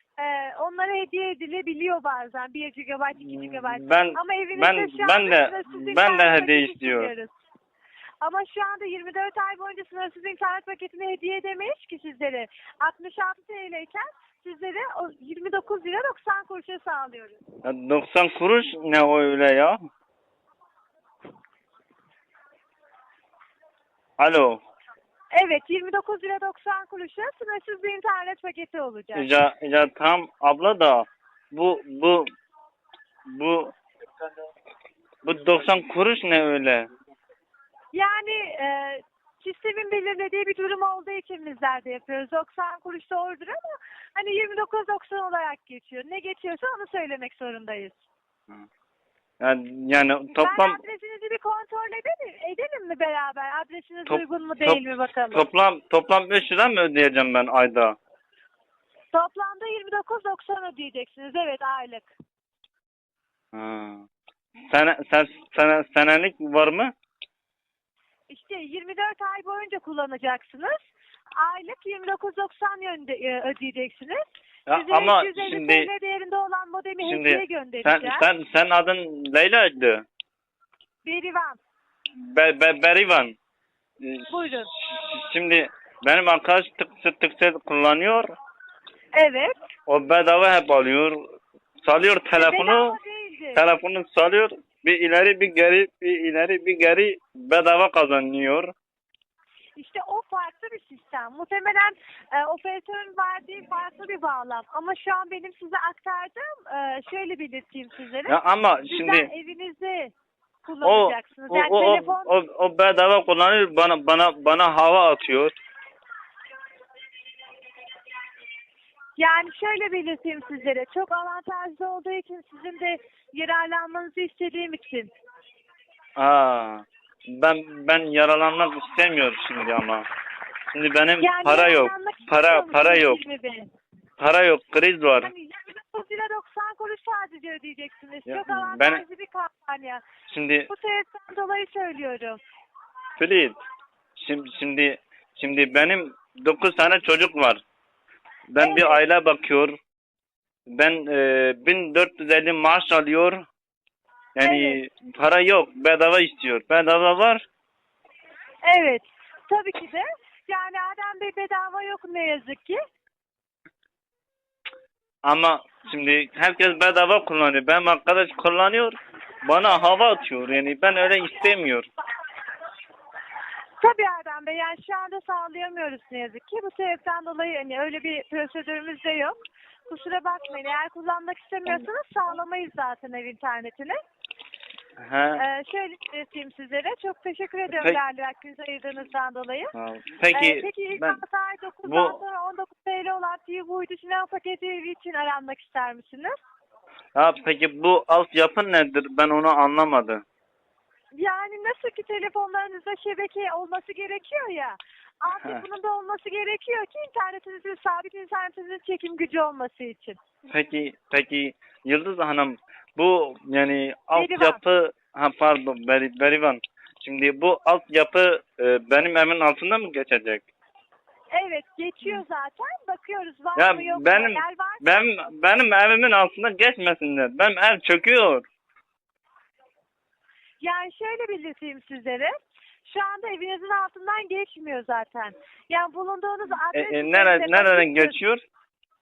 e, onlara hediye edilebiliyor bazen. 1 GB, 2 GB. Ben- Ama evinizde ben- ben de- ben de hediye istiyorum. sunuyoruz. Ama şu anda 24 ay boyunca sınırsız internet paketini hediye edemeyiz ki sizlere. 66 TL iken sizlere o 29 lira 90 kuruşa sağlıyoruz. Ya 90 kuruş ne öyle ya? Alo. Evet 29 lira 90 kuruşa sınırsız bir internet paketi olacak. Ya, ya tam abla da bu bu bu bu 90 kuruş ne öyle? Yani e, sistemin belirlediği bir durum olduğu için bizler de yapıyoruz. 90 kuruş doğrudur ama hani 29.90 olarak geçiyor. Ne geçiyorsa onu söylemek zorundayız. Yani, yani Ben toplam adresinizi bir kontrol edelim, edelim mi beraber? Adresiniz Top- uygun mu top- değil mi bakalım. toplam toplam 5 lira mı ödeyeceğim ben ayda? Toplamda 29.90 ödeyeceksiniz. Evet aylık. Ha. Sene, sen, sene, senelik var mı? İşte 24 ay boyunca kullanacaksınız. Aylık 29.90 yönde e, ödeyeceksiniz. Ya Size ama 250 şimdi TL değerinde olan modemi şimdi hediye göndereceğim. sen sen sen adın Leyla'ydı. Berivan. Be, be, Berivan. Ee, Buyurun. Şimdi benim arkadaş tık tık tık kullanıyor. Evet. O bedava hep alıyor. Salıyor telefonu. Bedava değildi. Telefonu salıyor. Bir ileri bir geri bir ileri bir geri bedava kazanıyor. İşte o farklı bir sistem. Muhtemelen e, operatörün verdiği farklı bir bağlam. Ama şu an benim size aktardığım e, şöyle belirteyim sizlere. Ya ama Sizler şimdi evinizi kullanacaksınız. o, Yani o, telefon o, o bedava kullanır bana bana bana hava atıyor. Yani şöyle belirteyim sizlere. Çok avantajlı olduğu için sizin de yararlanmanızı istediğim için. Aa, ben ben yaralanmak istemiyorum şimdi ama. Şimdi benim Yani para yok. yararlanmak Para istiyor para musunuz yok. Para yok. Kriz var. Yani 29 lira 90 kuruş sadece ödeyeceksiniz. Ya, Çok ben- avantajlı bir kampanya. Şimdi Bu sebepten dolayı söylüyorum. Filiz. Şimdi şimdi şimdi benim 9 tane çocuk var. Ben Evet. bir aile bakıyor. Ben e, 1450 maaş alıyor. Yani para yok. Bedava istiyor. Bedava var. Evet. Tabii ki de. Yani Adem Bey bedava yok ne yazık ki. Ama şimdi herkes bedava kullanıyor. Benim arkadaş kullanıyor. Bana hava atıyor. Yani ben öyle istemiyorum. Tabii Erdem Bey yani şu anda sağlayamıyoruz ne yazık ki. Bu sebepten dolayı hani öyle bir prosedürümüz de yok. Kusura bakmayın. Eğer kullanmak istemiyorsanız sağlamayız zaten ev internetini. He. Ee, şöyle belirteyim sizlere. Çok teşekkür ediyorum Peki. değerli vaktinizi ayırdığınızdan dolayı. Ha, Ee, Peki peki ilk ben hafta ay 9'dan bu- sonra 19 TL olan TV uydu sinema paketi evi için aranmak ister misiniz? ha, peki bu altyapı nedir? Ben onu anlamadım. Yani nasıl ki telefonlarınızda şebeke olması gerekiyor ya. Altyapının da olması gerekiyor ki internetinizin, sabit internetinizin çekim gücü olması için. Peki peki Yıldız Hanım bu yani altyapı ha pardon Beri, Berivan. Şimdi bu altyapı e, benim evimin altında mı geçecek? Evet geçiyor zaten. Bakıyoruz var Ya mı yok mu? benim Eğer var benim benim evimin altında geçmesinler. Benim ev çöküyor. Yani şöyle belirteyim sizlere. Şu anda evinizin altından geçmiyor zaten. Yani bulunduğunuz E, adres e, üzerinde nere, nereden bakıyoruz. geçiyor?